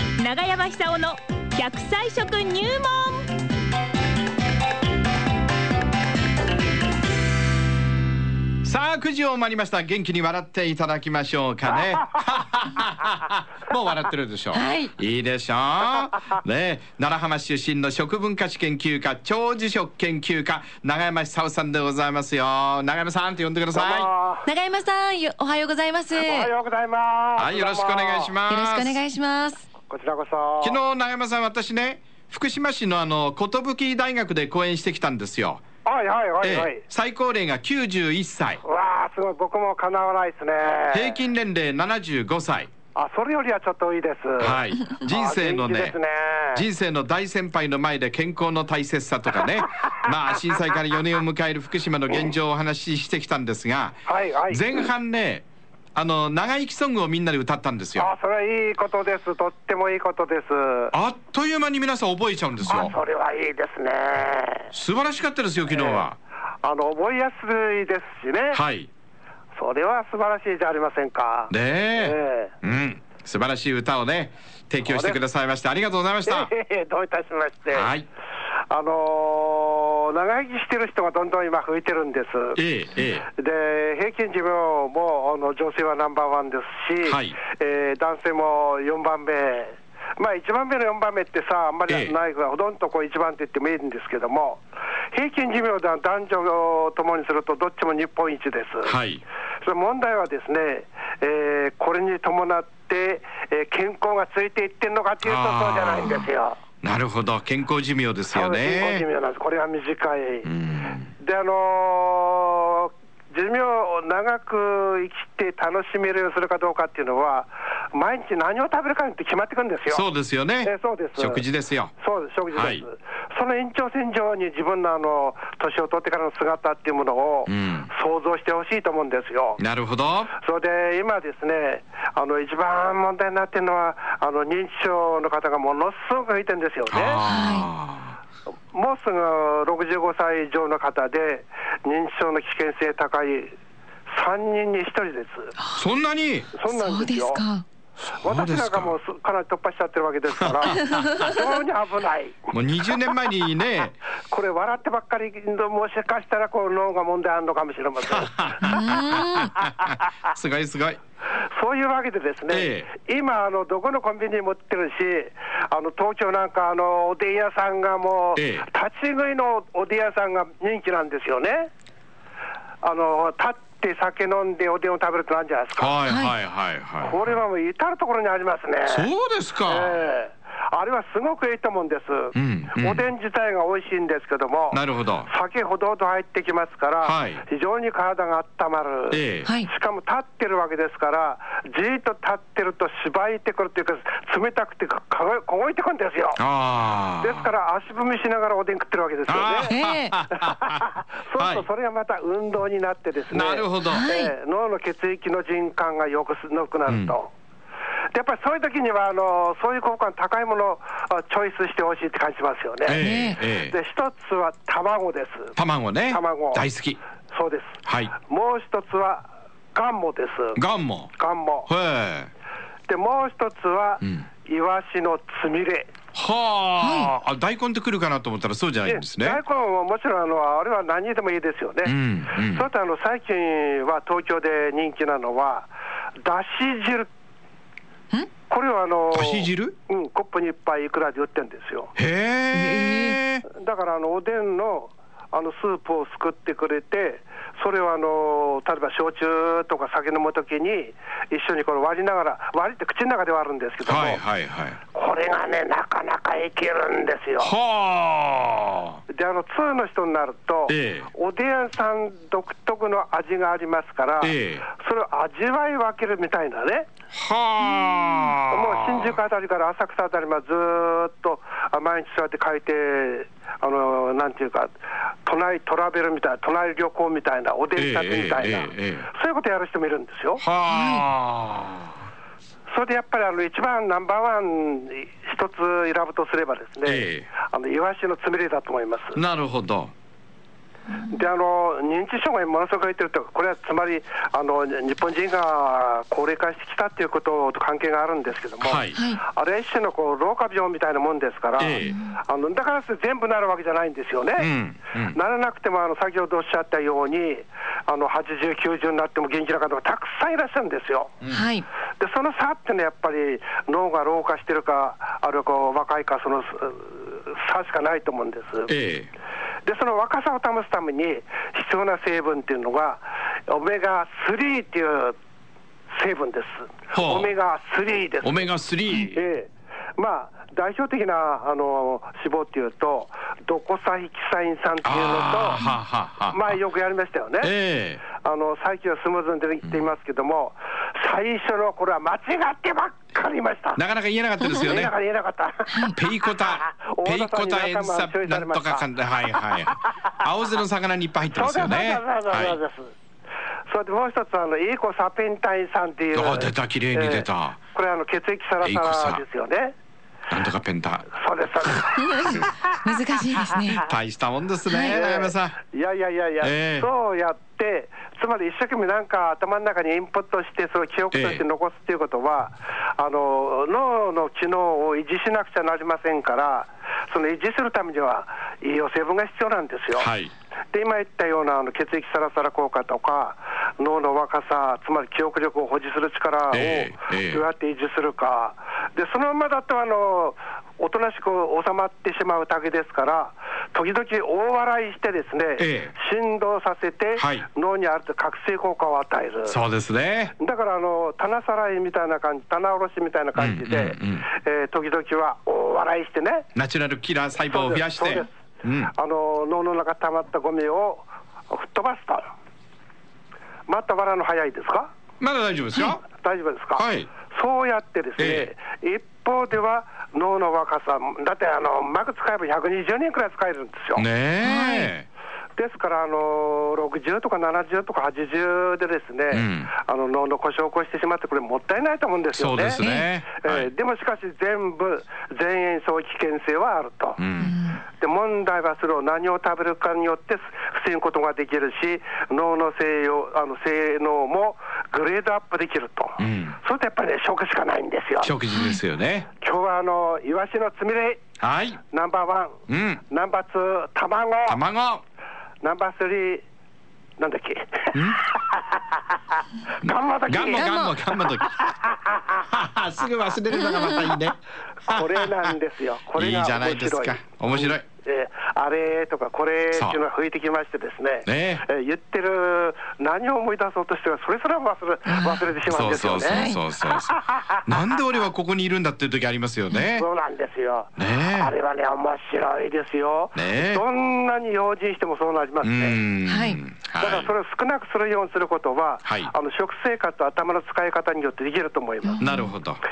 長山久夫の100歳食入門さあ9時を回りました元気に笑っていただきましょうか ねもう笑ってるでしょ、はいいいでしょうねえ奈良浜出身の食文化史研究家長寿食研究家永山久夫さんでございますよ永山さんって呼んでくだどうもさ長山さんよおはようございますおはようございいます。はいよろしくお願いしますよろしくお願いしますす。こちらこそ。昨日永山さん私ね福島市のあの寿大学で講演してきたんですよ、はいはいはいはい。ええ最高齢が91歳わあすごい僕もかなわないですね。平均年齢75歳あそれよりはちょっと多いです。 はい人生のあね元気ですね人生の大先輩の前で健康の大切さとか ねまあ震災から4年を迎える福島の現状をお話ししてきたんですが、はいはい前半ねあの長生きソングをみんなで歌ったんですあよそれはいいことです。とってもいいことです。ああっという間に皆さん覚えちゃうんですよそれはいいですね。素晴らしかったですよ昨日は、あの覚えやすいですしね。はいそれは素晴らしいじゃありませんか。ねえうえん素晴らしい歌をね提供してくださいましてありがとうございましたえ ええどういたしまして。はい。あのー長生きしてる人がどんどん今増えてるんです。ええええで平均寿命もあの女性はナンバーワンですし、はいえー男性も4番目、まあ、1番目の4番目ってさ、あんまりええないから、ほとんどこう1番って言ってもいいんですけども、平均寿命では男女ともにすると、どっちも日本一です。はいそれ問題はですね、えーこれに伴って、えー健康がついていってんのかっていうと、あーそうじゃないんですよ。なるほど健康寿命ですよ健康寿ね命なんです、これは短い。うんであのー寿命を長く生きて楽しめるようにするかどうかっていうのは、毎日何を食べるかによって決まってくるんですよ。そうですよねえそうです食事ですよそうです、食事です。はいその延長線上に自分のあの年を取ってからの姿っていうものをうん想像してほしいと思うんですよ。なるほどそれで今ですね、あの一番問題になってるのは、あの認知症の方がものすごく増えてるんですよね。あもうすぐ65歳以上の方で、認知症の危険性高い3人に1人です。ーそんなにそんなんそうでですすよ。かそうで私なすんかかももうすかなり突破しちゃってるわけで すから、非常に危ない。う20年前に ねこれ笑ってばっかり、もしかしたらこう脳が問題あるのかもしれません。すごいすごいそういうわけでですね、え今あの、どこのコンビニにも売ってるし、あの東京なんかあの、おでん屋さんがもう、ええ立ち食いのおでん屋さんが人気なんですよね。あの立って酒飲んでおでんを食べるってなんじゃないですか、はいはいはいはいこれはもう至る所にありますね。そうですかええあれはすごくいいと思うんです、んうんおでん自体が美味しいんですけども、なるほど酒ほどほど入ってきますから、はい非常に体が温まる、ええはいしかも立ってるわけですから、じーっと立ってると、しばいてくるというか、冷たくてかかご凍えてくるんですよ。あですかあら、足踏みしながらおでん食ってるわけですよあね。ええそうすはいると、それがまた運動になってですね、 なるほどはいえー脳の血液の循環がよくす良くなると。でやっぱりそういう時にはあの、そういう効果の高いものをあチョイスしてほしいって感じますよね。えええで、え一つは卵です。卵ね卵大好きそうです。はいもう一つはガンモです。ガンもガンモ。へえで、もう一つは、イワシのつみれ。はあ、あ大根ってくるかなと思ったらそうじゃないんですね。大根ももちろんあの、あれは何にでもいいですよね。うんうんそれとあの最近は東京で人気なのは、だし汁。これはあの、だし汁うん、コップにいっぱいいくらで売ってるんですよ。へえ。だからあのおでんのあのスープをすくってくれて、それをあの例えば焼酎とか酒飲むときに、一緒にこれ割りながら、割りって口の中で割るんですけども、はいはいはい。これがね、なかなかいけるんですよ。はであの通の人になると、ええおでん屋さん独特の味がありますから、ええそれを味わい分けるみたいなね、あ。はあ。もう新宿あたりから浅草あたりまでずーっとあ毎日そうやって書いて、あのなんていうか、都内トラベルみたいな、都内旅行みたいな、おでん立てみたえいな、えええええそういうことやる人もいるんですよ。はあ。それでやっぱりあの一番ナンバーワン、一つ選ぶとすればですね、ええあのイワシのつみれだと思います。なるほど。であの認知障害ものすごく入ってると、これはつまりあの日本人が高齢化してきたということと関係があるんですけども、はいあれは一種のこう老化病みたいなもんですから、ええあのだからって全部なるわけじゃないんですよね。うんうんならなくてもあの先ほどおっしゃったように、あの80、90になっても元気な方がたくさんいらっしゃるんですよ。はい。でその差ってのはやっぱり脳が老化してるか、あるいはこう若いか、そのう差しかないと思うんです。えでその若さを保つために必要な成分っていうのが、オメガ3っていう成分です。ほうオメガ3ですえ。オメガ3、ええまあ、代表的なあの脂肪っていうと、ドコサヒキサイン酸っていうのと、あーはははまあ、よくやりましたよね。えあの最近はスムーズに出てきていますけども、最初の頃は間違ってばっかり言いました。なかなか言えなかったですよ言え ねなかった言えなか った。ペイコタ大ペイ田さんコにタエン仲間サが注意なされんまとしたかかんだはいはい青酢の魚にいっぱい入ってますよね そうですそうですそうですそうですそれでもう一つあのイーコサペンタイン酸っていう。あ出た綺麗に出たええこれあの血液サライーコササラですよね。なんとかペンタそうです そうです。難しいですね。大したもんですね、はい中山さんいやいやいやいや、ええそうやって、つまり一生懸命なんか頭の中にインプットして、それを記憶として残すっていうことは、あの脳の機能を維持しなくちゃなりませんから、その維持するためには、栄養成分が必要なんですよ。はいで今言ったようなあの血液サラサラ効果とか、脳の若さ、つまり記憶力を保持する力をどうええええやって維持するか、でそのままだとあの、おとなしく収まってしまうだけですから、時々大笑いして、ですね、ええ振動させて、はい脳にあると覚醒効果を与える。そうですねだからあの棚さらいみたいな感じ、棚卸しみたいな感じで、うんうんうんえー時々は大笑いしてね、ナチュラルキラー細胞を増やしそうでてすそううですんあの脳の中溜まったゴミを吹っ飛ばすと、また笑うの早いですか、まだ大丈夫ですよ、大丈夫ですか、はいそうやってですね、一方では脳の若さ、だってあのうまく使えば120人くらい使えるんですよ。ねえ、ですから、あの60とか70とか80でですね、うんあの脳の故障を起こしてしまって、これ、もったいないと思うんですそようね。ですね、えーはいでもしかし、全部、全員そう危険性はあると。うん、で問題はそれを何を食べるかによって防ぐことができるし、脳の性用あの性能もグレードアップできると、うんそれとやっぱり、ね、食しかないんですよ。食事ですよね今日はあのイワシのつみれ、はいナンバーワン、うんナンバーツー、卵、卵ナンバースリー、なんだっけ、 ガンマだけガンマガンマガンマの時 すぐ忘れるのがまたい いねこれなんですよ、これいがい面白い。じゃないですか面白いえーあれとかこれっていうのが増えてきましてですね、ねえー言ってる何を思い出そうとしては、それすら忘れ忘れてしまうんそうそうですよね。そうそうそうそうなんで俺はここにいるんだっていう時ありますよねそうなんですよ、ねえあれはね、面白いですよ、ねえどんなに用心してもそうなりまうすね。んはいはだいからそれを少なくするようにすることは、はいあの食生活と頭の使い方によってできると思います。なるほど